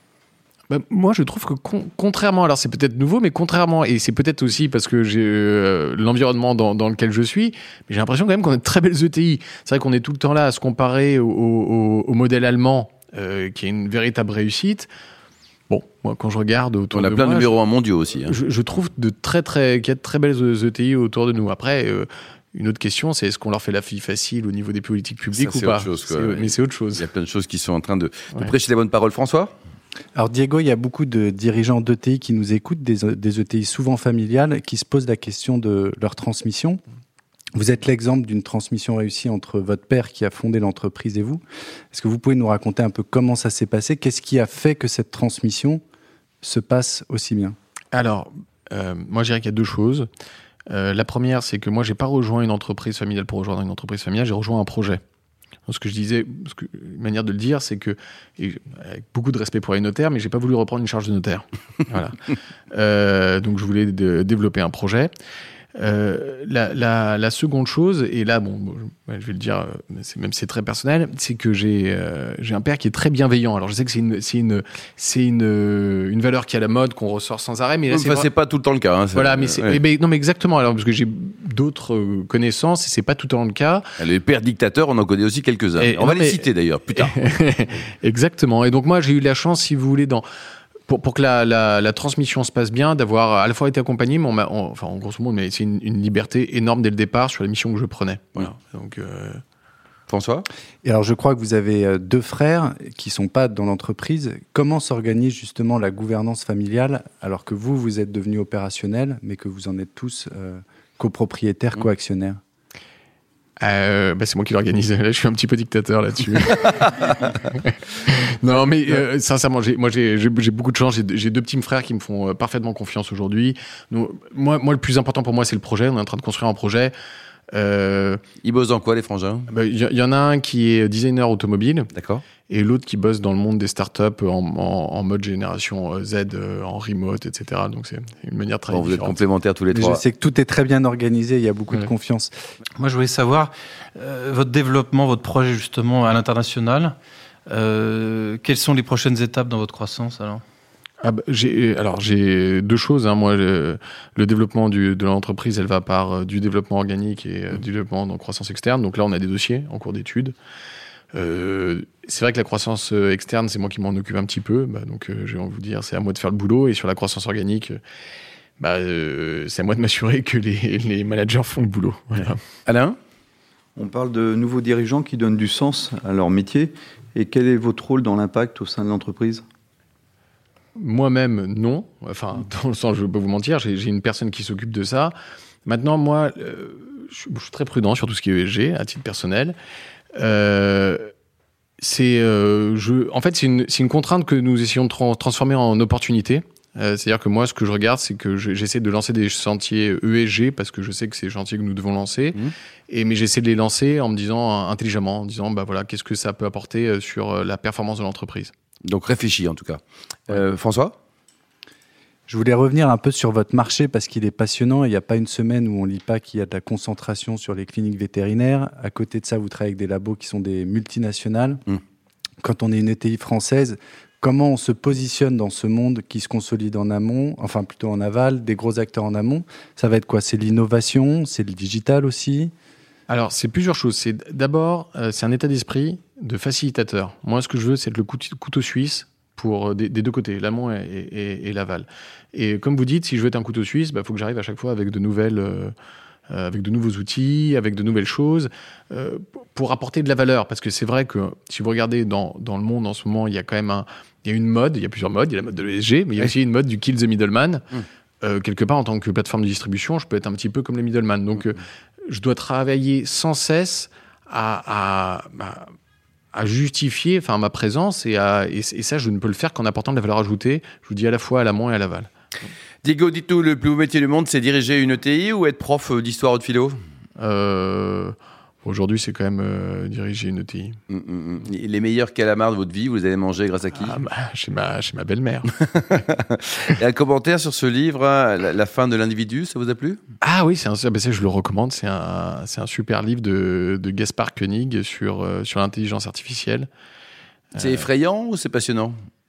Bah, moi, je trouve que contrairement, alors c'est peut-être nouveau, mais contrairement, et c'est peut-être aussi parce que j'ai euh, l'environnement dans, dans, lequel je suis, mais j'ai l'impression quand même qu'on a de très belles ETI. C'est vrai qu'on est tout le temps là à se comparer au, au, au modèle allemand, euh, qui est une véritable réussite. Bon, moi, quand je regarde autour on de a plein de numéros 1 mondiaux aussi. Hein. Je, je, trouve de très très qu'il y a de très belles ETI autour de nous. Après. Euh, une autre question, c'est est-ce qu'on leur fait la fille facile au niveau des politiques publiques ou pas chose, Mais c'est autre chose. Il y a plein de choses qui sont en train de, de prêcher les bonnes paroles. François? Alors Diego, il y a beaucoup de dirigeants d'ETI qui nous écoutent, des, ETI souvent familiales, qui se posent la question de leur transmission. Vous êtes l'exemple d'une transmission réussie entre votre père qui a fondé l'entreprise et vous. Est-ce que vous pouvez nous raconter un peu comment ça s'est passé? Qu'est-ce qui a fait que cette transmission se passe aussi bien? Alors, euh, moi je dirais qu'il y a deux choses. Euh, la première, c'est que moi, j'ai pas rejoint une entreprise familiale pour rejoindre une entreprise familiale, j'ai rejoint un projet ce que je disais, une manière de le dire, c'est que, avec beaucoup de respect pour les notaires, mais j'ai pas voulu reprendre une charge de notaire. voilà. Euh, donc je voulais développer un projet. Euh, la, la, la, seconde chose, et là, bon, je vais le dire, euh, c'est, même c'est très personnel, c'est que j'ai euh, j'ai un père qui est très bienveillant. Alors je sais que c'est une c'est une c'est une, une valeur qui est à la mode qu'on ressort sans arrêt, mais là c'est, c'est pas tout le temps le cas. Hein, voilà, mais, c'est, ouais. mais, non, mais exactement. Alors parce que j'ai d'autres connaissances et c'est pas tout le temps le cas. Les pères dictateurs, on en connaît aussi quelques-uns. Et, on va les citer d'ailleurs plus tard. exactement. Et donc moi j'ai eu la chance, si vous voulez, dans pour, pour que la, la, la, transmission se passe bien, d'avoir à la fois été accompagné, mais on enfin, en grosso modo, mais c'est une, une, liberté énorme dès le départ sur la mission que je prenais. Voilà. Donc, euh... François? Et alors, je crois que vous avez euh, deux frères qui sont pas dans l'entreprise. Comment s'organise justement la gouvernance familiale alors que vous, vous êtes devenu opérationnel, mais que vous en êtes tous euh, copropriétaires, mmh. coactionnaires? Euh, bah c'est moi qui l'organise. Là, je suis un petit peu dictateur là-dessus. non, mais euh, sincèrement, moi, j'ai beaucoup de chance. J'ai deux petits frères qui me font euh, parfaitement confiance aujourd'hui. Moi, moi, le plus important pour moi, c'est le projet. On est en train de construire un projet. Euh, Ils bossent dans quoi, les frangins Il bah, y, y, en a un qui est designer automobile. D'accord. Et l'autre qui bosse dans le monde des startups en, en, en mode génération euh, Z, euh, en remote, etc. Donc c'est une manière très bon, Vous êtes complémentaires tous les trois. Je sais que tout est très bien organisé, il y a beaucoup ouais. de confiance. Moi, je voulais savoir euh, votre développement, votre projet justement à l'international. Euh, quelles sont les prochaines étapes dans votre croissance alors? Ah bah, j'ai alors j'ai deux choses hein. moi le, le développement du, de l'entreprise elle va par euh, du développement organique et euh, du développement en croissance externe. Donc là on a des dossiers en cours d'étude. Euh, c'est vrai que la croissance externe c'est moi qui m'en occupe un petit peu. Bah, donc euh, je vais vous dire c'est à moi de faire le boulot. Et sur la croissance organique bah, c'est à moi de m'assurer que les, les, managers font le boulot. Voilà. Alain? On parle de nouveaux dirigeants qui donnent du sens à leur métier. Et quel est votre rôle dans l'impact au sein de l'entreprise? Moi-même, non. Enfin, dans le sens, je ne vais pas vous mentir, j'ai une personne qui s'occupe de ça. Maintenant, moi, euh, je, je, suis très prudent sur tout ce qui est ESG, à titre personnel. Euh, c'est, euh, je, en fait, c'est une, une, contrainte que nous essayons de tra transformer en opportunité. C'est-à-dire que moi, ce que je regarde, c'est que j'essaie de lancer des chantiers ESG parce que je sais que c'est des chantiers que nous devons lancer. Mmh. Et mais j'essaie de les lancer en me disant intelligemment, en disant bah voilà, qu'est-ce que ça peut apporter sur la performance de l'entreprise. Donc réfléchi en tout cas. Euh, François? Je voulais revenir un peu sur votre marché parce qu'il est passionnant. Il n'y a pas une semaine où on ne lit pas qu'il y a de la concentration sur les cliniques vétérinaires. À côté de ça, vous travaillez avec des labos qui sont des multinationales. Mm. Quand on est une ETI française, comment on se positionne dans ce monde qui se consolide en amont, enfin plutôt en aval, des gros acteurs en amont? Ça va être quoi? C'est l'innovation? C'est le digital aussi? Alors, c'est plusieurs choses. C'est d'abord, euh, c'est un état d'esprit de facilitateur. Moi, ce que je veux, c'est être le couteau, suisse pour euh, des, des deux côtés, l'amont et, et- et l'aval. Et comme vous dites, si je veux être un couteau suisse, il bah, faut que j'arrive à chaque fois avec de nouvelles, euh, euh, avec de nouveaux outils, avec de nouvelles choses, euh, pour apporter de la valeur. Parce que c'est vrai que si vous regardez dans, dans le monde en ce moment, il y a quand même un, il y a une mode, il y a plusieurs modes, il y a la mode de l'ESG, mais il y a aussi une mode du kill the middleman. Mm. Euh, quelque part, en tant que plateforme de distribution, je peux être un petit peu comme les middleman. Donc, euh, je dois travailler sans cesse à, à, bah, à justifier enfin, ma présence et, à, et, et ça, je ne peux le faire qu'en apportant de la valeur ajoutée. Je vous dis à la fois à l'amont et à l'aval. Diego, dites-nous, le plus beau métier du monde, c'est diriger une ETI ou être prof euh, d'histoire ou de philo? Euh, Aujourd'hui, c'est quand même euh, diriger une ETI. Mm, mm, mm. Les meilleurs calamars de votre vie, vous les avez mangés grâce à qui Ah, bah, chez ma, chez ma belle-mère. Et un commentaire sur ce livre, hein, la, la fin de l'individu, ça vous a plu? Ah oui, c'est un, ah, bah, ça, je le recommande. C'est un, un super livre de, de Gaspard Koenig sur, euh, sur l'intelligence artificielle. C'est effrayant ou c'est passionnant?